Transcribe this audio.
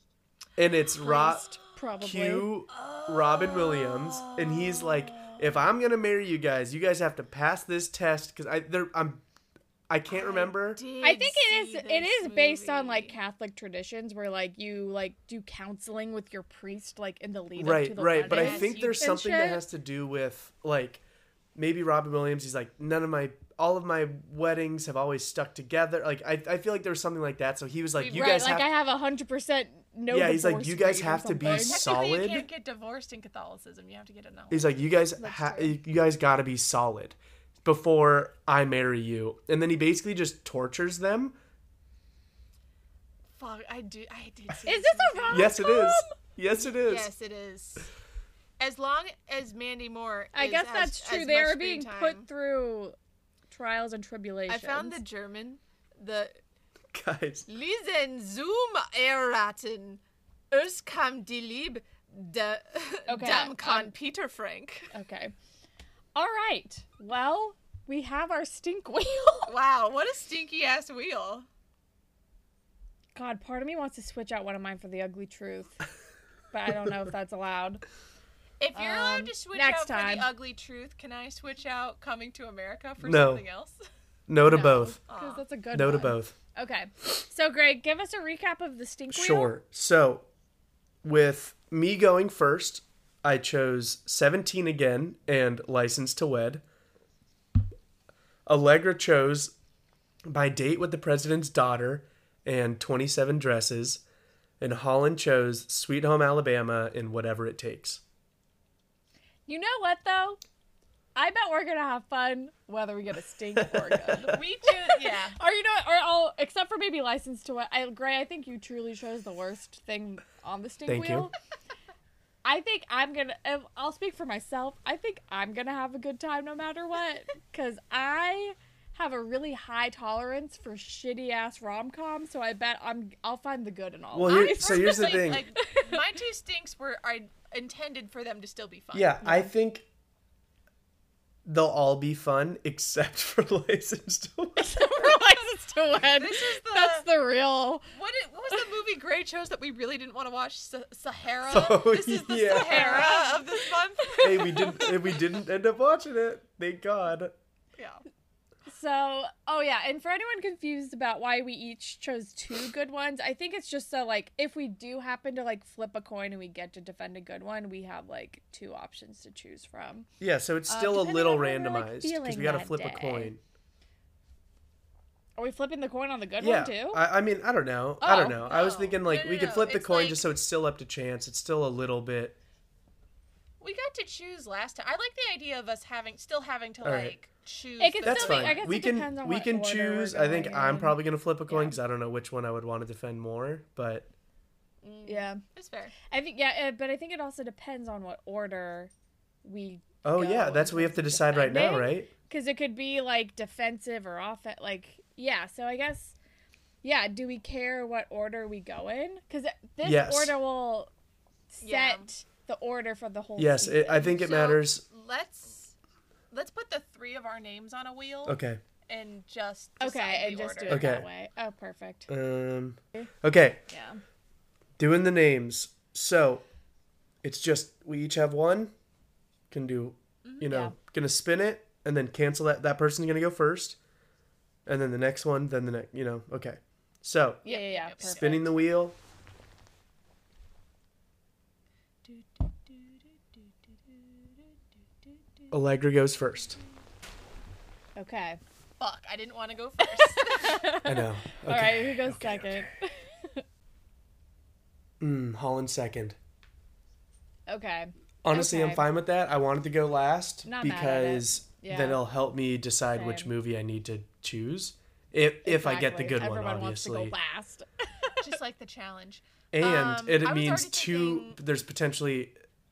and it's Rob probably. uh, Q Robin Williams, and he's like, "If I'm gonna marry you guys, you guys have to pass this test because I there I'm." I can't remember. I think it is. It is based on like Catholic traditions, where like you like do counseling with your priest, like in the lead up to right the right but i wedding. think you there's can something that shit. has to do with like maybe robin williams he's like none of my all of my weddings have always stuck together like i, I feel like there was something like that so he was like you right, guys like have I have a hundred percent no. Yeah, he's like, divorce "You guys rate or have to be something." s- You solid. can't get divorced in Catholicism. You have to get annulled. he's like you guys ha- true. you guys gotta be solid before i marry you and then he basically just tortures them Fuck. I do. I did. See Is this a movie. rom? yes it is yes it is Yes, it is. As long as Mandy Moore. I is guess as- that's true. as They much are screen being time- put through trials and I tribulations. found the German. The guys Lesen zum erraten. Es kam die Liebe de Okay, dem um, kann Peter Frank. Okay. All right. Well, we have our stink wheel. Wow, what a stinky ass wheel. God, part of me wants to switch out one of mine for the ugly truth, but I don't know if that's allowed. If you're Um, allowed to switch next out time. for the ugly truth, can I switch out coming to America for No. something else? no to No, both 'cause that's a good no to one. both Okay. So, Greg, give us a recap of the stink wheel. Sure. So, with me going first, I chose 17 again and License to Wed. Allegra chose By date with the president's daughter and 27 dresses, and Holland chose Sweet Home Alabama and Whatever It Takes. You know what though? I bet we're gonna have fun whether we get a stink or good. We do, yeah. Or you know, what, or all except for maybe license to what? I, Gray, I think you truly chose the worst thing on the stink Thank wheel. you. I think I'm gonna. if- I'll speak for myself. I think I'm gonna have a good time no matter what, because I have a really high tolerance for shitty ass rom coms. So I bet I'm. I'll find the good in all. Well, of here, it. so here's the Like- thing. Like my two stinks were are intended for them to still be fun. Yeah, I think they'll all be fun except for License to Win. License to win. This is the- That's the real. What, i- what was the movie Gray chose that we really didn't want to watch? Sa- Sahara. Oh, this is the yeah. Sahara of this month. hey, we didn't. hey, We didn't end up watching it. Thank God. yeah. So, oh yeah, and for anyone confused about why we each chose two good ones, I think it's just so like if we do happen to like flip a coin and we get to defend a good one, we have like two options to choose from. Yeah, so it's still a Uh, depending little on how we're, like, randomized because feeling we got to that flip day. a coin. Are we flipping the coin on the good Yeah, one too? I, I mean, I don't know. I Oh, don't know. I was no. thinking like No, no, we could no. flip the It's coin like- just so it's still up to chance. It's still a little bit. We got to choose last time. I like the idea of us having still having to All right. like choose. It can the- That's still be- fine. I guess we it can depends on we what can order choose. we're I think going I'm in. probably gonna flip a coin Yeah. because I don't know which one I would want to defend more. But yeah, That's fair. I think yeah, uh, but I think it also depends on what order we oh Go yeah, on, that's what we have to decide right now, defending. right? because it could be like defensive or off like yeah so i guess yeah do we care what order we go in because this Yes. order will set Yeah. the order for the whole Yes, it, I think it So, matters. Let's let's put the three of our names on a wheel Okay. and just season. okay decide and the just do it order. Okay. that way oh perfect Um. Okay. yeah Doing the names. So it's just we each have one. Can do you know, Yeah. gonna spin it and then cancel that that person's gonna go first. And then the next one, then the next you know, okay. So yeah yeah yeah perfect. spinning the wheel. Allegra goes first. okay Fuck, I didn't want to go first. I know. Okay. all right who goes second Mm, Holland second. okay. Honestly, I'm Okay. fine with that. I wanted to go last Not mad at it. because Yeah. then it'll help me decide which Same. movie I need to choose. If if I get the Exactly. good Everyone one, wants to obviously. go last just like the challenge. And Um, it, I was means already two. thinking- There's potentially